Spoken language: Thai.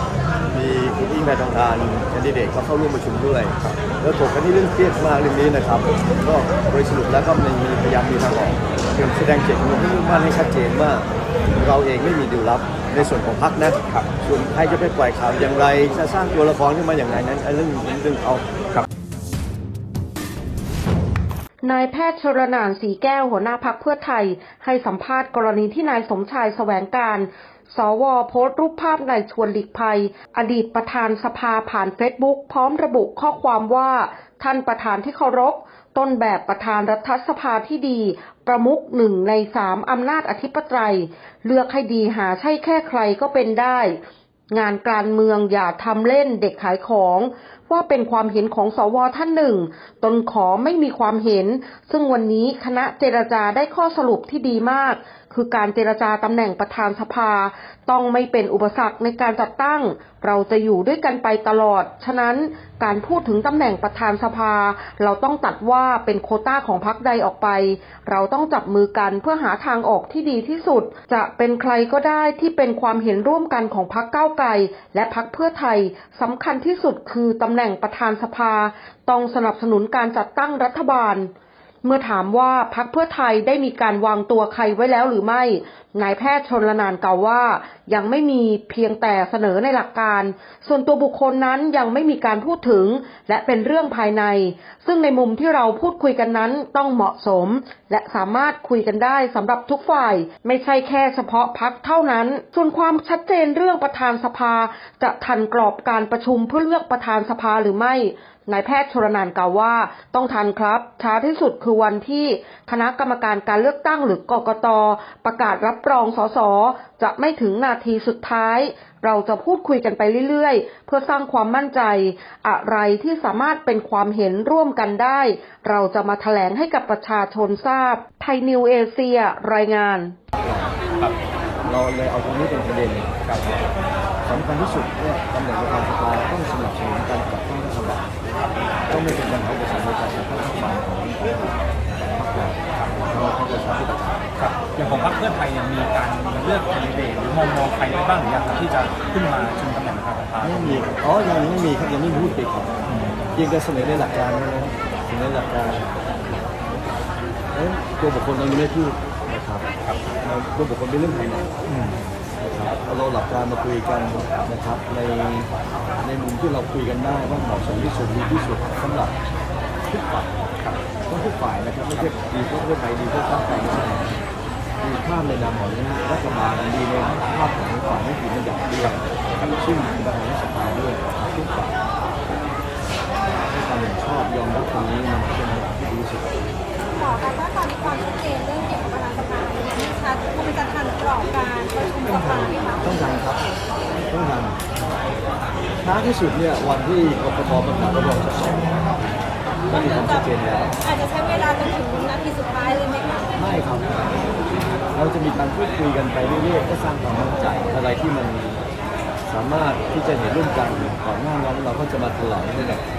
มีคุณอิงแพทองทานแคนดิเดตเขาเข้าร่วมประชุมด้วย แล้วถกกันที่เรื่องเครียดมากเรื่องนี้นะครับ ก็โดยสรุปแล้วก็มันมีพยายามมีทางออกคือแสดงเจตจำนงที่มุ่งมั่นให้ชัดเจนว่าเราเองไม่มีดีลลับในส่วนของพรรคนะครับส่วนใครจะไปปล่อยข่าวอย่างไรจะสร้างตัวละครขึ้นมาอย่างไรนั้นอันเรื่องเรื่องเขา นายแพทย์ชรนานสีแก้วหัวหน้าพักเพื่อไทย ให้สัมภาษณ์กรณีที่นายสมชายแสวงการ สวโพสต์รูปภาพนายชวนหลีกภัย อดีตประธานสภาผ่านเฟซบุ๊กพร้อมระบุข้อความว่า ท่านประธานที่เคารพ ต้นแบบประธานรัฐสภาที่ดี ประมุขหนึ่งในสามอำนาจอธิปไตย เลือกให้ดีหาใช่แค่ใครก็เป็นได้งานการเมืองอย่าทำเล่นเด็กขายของ ว่าเป็นความเห็นของสวท่านหนึ่ง ตนขอไม่มีความเห็น ซึ่งวันนี้คณะเจรจาได้ข้อสรุปที่ดีมาก คือการเจรจาตำแหน่งประธานสภา ต้องไม่เป็นอุปสรรคในการจัดตั้ง เราจะอยู่ด้วยกันไปตลอด ฉะนั้นการพูดถึงตำแหน่งประธานสภา เราต้องตัดว่าเป็นโคต้าของพรรคใดออกไป เราต้องจับมือกันเพื่อหาทางออกที่ดีที่สุด จะเป็นใครก็ได้ที่เป็นความเห็นร่วมกันของพรรคก้าวไกลและพรรคเพื่อไทยสำคัญที่สุดคือตำแหน่งแข่งประธานสภาต้องสนับสนุนการจัดตั้งรัฐบาล เมื่อถามว่าพักเพื่อไทยได้มีการวางตัวใครไว้แล้วหรือไม่ นายแพทย์ชนละนานกล่าวว่า ยังไม่มีเพียงแต่เสนอในหลักการ ส่วนตัวบุคคลนั้นยังไม่มีการพูดถึง และเป็นเรื่องภายใน ซึ่งในมุมที่เราพูดคุยกันนั้นต้องเหมาะสม และสามารถคุยกันได้สำหรับทุกฝ่าย ไม่ใช่แค่เฉพาะพักเท่านั้น ส่วนความชัดเจนเรื่องประธานสภา จะทันกรอบการประชุมเพื่อเลือกประธานสภาหรือไม่นายแพทย์ชรนานกล่าวว่าต้องทันครับ ช้าที่สุดคือวันที่คณะกรรมการการเลือกตั้งหรือกกต ประกาศรับรองสสจะไม่ถึงนาทีสุดท้าย เราจะพูดคุยกันไปเรื่อยๆ เพื่อสร้างความมั่นใจ อะไรที่สามารถเป็นความเห็นร่วมกันได้ เราจะมาแถลงให้กับประชาชนทราบ ไทยนิวเอเชียรายงาน เราเลยเอาตรงนี้เป็นประเด็นครับ สำคัญที่สุดเนี่ยตำแหน่งประธานสภาต้องสนับสนุนการจัดตั้งรัฐบาลต้องไม่เป็นปัญหาอุปสรรคในการจัดตั้งรัฐบาลของพรรคเราเราพรรคประชาธิปไตยครับอย่างของพรรคเพื่อไทยเนี่ยมีการเลือกคนเดตหรือมองมองใครได้บ้างหรือยังครับที่จะขึ้นมาชิงตำแหน่งประธานสภาไม่มีอ๋อยังไม่มีครับยังไม่พูดไปครับเพียงแต่เสนอในหลักการเท่านั้นเสนอหลักการเอ้ตัวบุคคลเรายังไม่พูดนะครับเราตัวบุคคลเป็นเรื่องภายใน นะครับเราหลักการมาคุยกันนะครับในในมุมที่เราคุยกันได้ว่าเหมาะสมที่สุดดีที่สุดสำหรับทุกฝ่ายครับต้องทุกฝ่ายนะครับไม่ใช่ดีเพื่อเพื่อไทยดีเพื่อตั้งใจไม่ใช่ดีภาพในนามของรัฐบาลดีในภาพของฝ่ายนิติบัญญัติด้วยซึ่งเป็นประธานรัฐสภาด้วยทุกฝ่ายให้ความเห็นชอบยอมรับตรงนี้มันก็เป็นสิ่งที่ดีที่สุดหมอคะถ้าตอนนี้ความชัดเจนเรื่องเกี่ยว เนี่ยไม่ชัดมันจะทันกรอบการประชุมสภาไหมคะต้องทำครับต้องทำช้าที่สุดเนี่ยวันที่กกตประกาศรับรองสสไม่มีความชัดเจนแล้วอาจจะใช้เวลาจนถึงนาทีสุดท้ายเลยไหมคะไม่ครับ เราจะมีการพูดคุยกันไปเรื่อยๆก็สร้างความมั่นใจอะไรที่มันสามารถที่จะเห็นร่วมกันก่อนหน้านั้นเราก็จะมาแถลงให้กับ